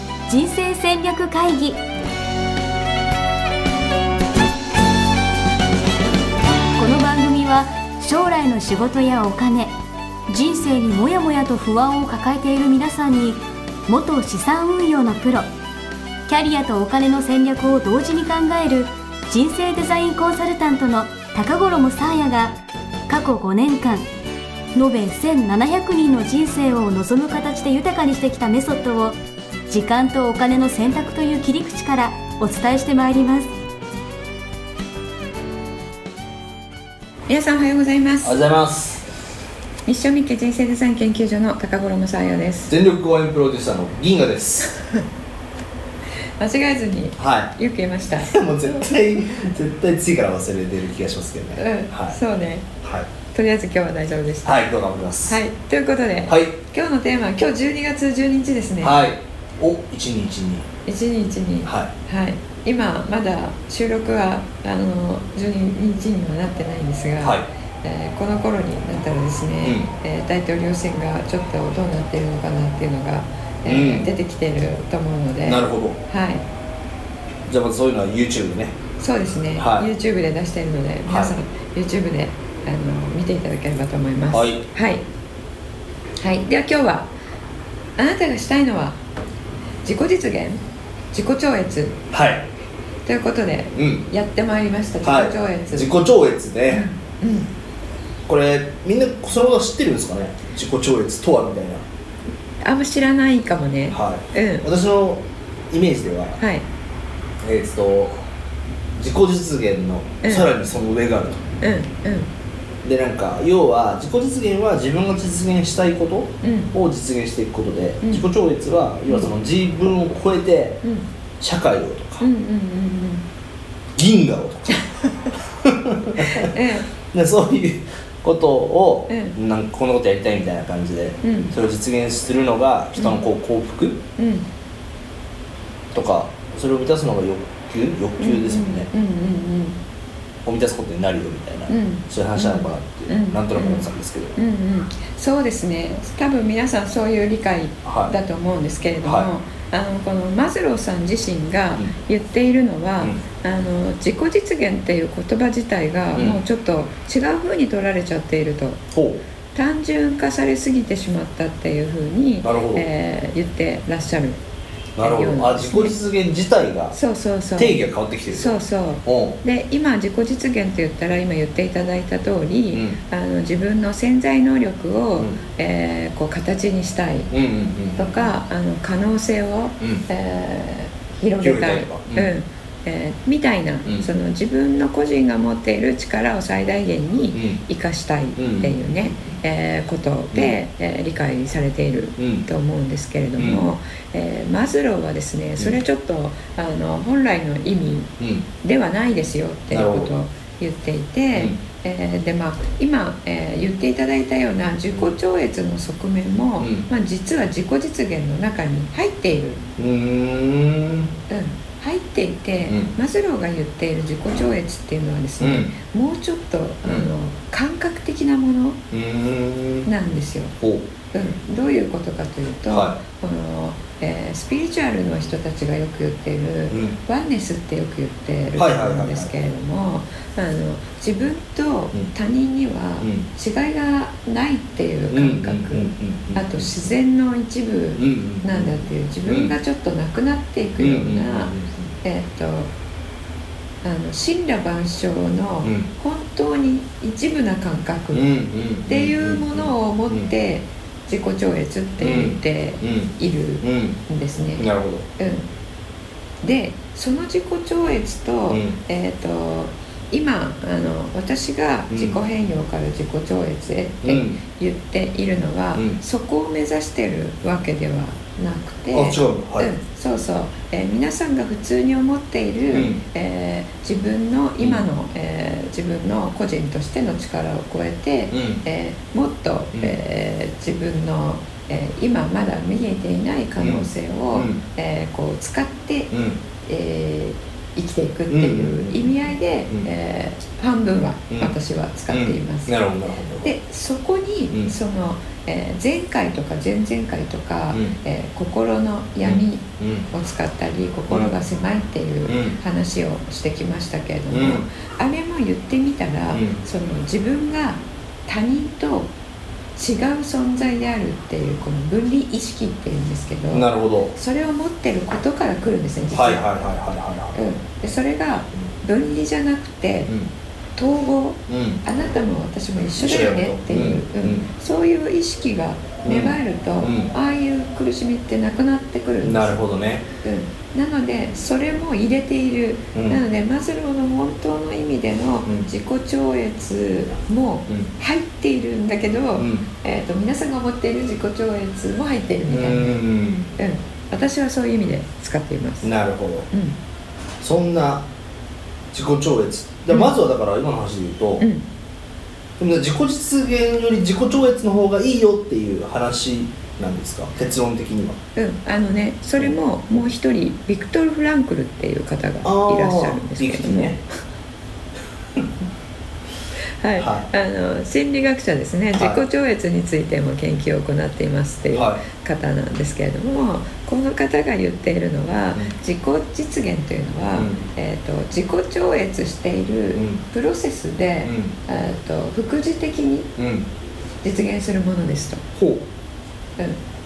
人生戦略会議この番組は将来の仕事やお金人生にもやもやと不安を抱えている皆さんに元資産運用のプロキャリアとお金の戦略を同時に考える人生デザインコンサルタントの高頃もさあやが過去5年間延べ1700人の人生を望む形で豊かにしてきたメソッドを時間とお金の選択という切り口からお伝えしてまいります皆さんおはようございますおはようございますミッションミッケ人生デザイン研究所の高頃もさよです全力応援プロデューサーの銀河です間違えずによはく言いましたい もう絶対絶対次から忘れてる気がしますけどねうん、はいそうねはいとりあえず今日は大丈夫でしたはいどうも頑張りますはいということで、はい今日のテーマ今日12月12日ですね、はい、お一二一二1日にははいい今まだ収録はあの12日にはなってないんですが、はいえーこの頃になったらですね、えー大統領選がちょっとどうなってるのかなっていうのが、えーうん出てきてると思うのでなるほどはいじゃあまずそういうのは YouTube ねそうですね、はい YouTube で出しているので皆さん、YouTube であの見ていただければと思いますはいはい、はいでは今日はあなたがしたいのは自己実現自己超越はいということでうんやってまいりましたはい自己超越、自己超越ね、うん、これみんなそのこと知ってるんですかね自己超越とはみたいなあんま知らないかもねはいうん私のイメージでははいえーっと自己実現のさらにその上があるとうんでなんか要は自己実現は自分が実現したいことうんを実現していくことで、うん自己超越は要はその自分を超えてうん社会をとかうんうんうんうん うん銀河を とかでそういうことを、うなんかこんなことやりたいみたいな感じで、うんそれを実現するのが人のこう幸福うんうんとかそれを満たすのが欲求欲求ですもんね、うんうんを満たすことになるよみたいな、うんそういう話なのかなって、うんなんとなく思ってたんですけど、うんうんうんそうですね多分皆さんそういう理解はいだと思うんですけれども、はあのこのマズローさん自身がうん言っているのは、うあの自己実現っていう言葉自体がうんもうちょっと違う風に取られちゃっているとほ単純化されすぎてしまったっていう風になるほどえー言ってらっしゃるうなるほやるどようあに自己実現自体がそうそうそう定義が変わってきてるそうそうおうで今自己実現と言ったら今言っていただいた通り、うんあの自分の潜在能力を、うんえーこう形にしたいうんうんとか、あの可能性を、うんうんえー広げたい広げたいとかううんんえーみたいな、んその自分の個人が持っている力を最大限うんに生かしたいっていうね、えーことで、えー理解されているうんと思うんですけれども、うえーマズローはですねそれちょっと、あの本来の意味うんではないですよっていうことなをるほど言っていて、うんえーでまあ、今、えー言っていただいたような自己超越の側面も、うんまあ、実は自己実現の中に入っている、うーんうん、入っていて、うんマズローが言っている自己超越っていうのはですうね、んもうちょっと、あの感覚的なものうーんなんですよ。ほうん、どういうことかというと、はこのえースピリチュアルの人たちがよく言っている、うんワンネスってよく言ってるとはいはいはいはい思うんですけれどもあの自分と他人にはうん違いがないっていうううん感覚、うんうんうんあと自然の一部うんうんなんだっていう自分がちょっとなくなっていくよううんうんうんな、えっとあの神羅万象のうん本当に一部な感覚、うんうんっていうものを持って自己超越って言ってうんいるうんんですうんね。なるほどうん、でその自己超越と,、うんえー、と今あの私が自己変容から自己超越へっうてん言っているのは、うんそこを目指してるわけではなくて。あ違うのはいうん、そうそう、えー皆さんが普通に思っている、うんえー自分の今の、えー自分の個人としての力を超えて、うんえーもっと、うんえー自分の、えー今まだ見えていない可能性を、うんえーこう使って、うんえ生きていくっていう意味合いで、うんえー半分はうん私は使っています、なるほどなるほどでそこに、うんその、えー前回とか前々回とか、うんえー心の闇うんを使ったり心が狭いっていううん話をしてきましたけれども、うんあれも言ってみたら、うんその自分が他人と違う存在であるっていうこの分離意識っていうんですけどなるほどそれを持ってることから来るんですね実は、はいはいはいはいはいはいうん、でそれが分離じゃなくてうん統合うんあなたも私も一緒だよねっていう、うんうんそういう意識が芽生えると、うんああいう苦しみってなくなってくるんですなるほどねうん、なのでそれも入れている、うんなのでマズローの本当の意味でのうん自己超越もうん入っているんだけど、うんえー、と皆さんが思っている自己超越も入っているみたいな、うんう私はそういう意味で使っています、んなるほどうそんな自己超越でまずはだから今の話で言うと、んうん、でも自己実現より自己超越の方がいいよっていう話なんですか結論的にはうん、あのねそれももう一人ビクトル・フランクルっていう方がいらっしゃるんですけれども、ねはいはあの心理学者ですね、はい自己超越についても研究を行っていますっていうはい方なんですけれどもこの方が言っているのは、うん自己実現というのは、うんえー、と自己超越しているうんプロセスで、えー、と副次的にうんうん実現するものですと。ほうん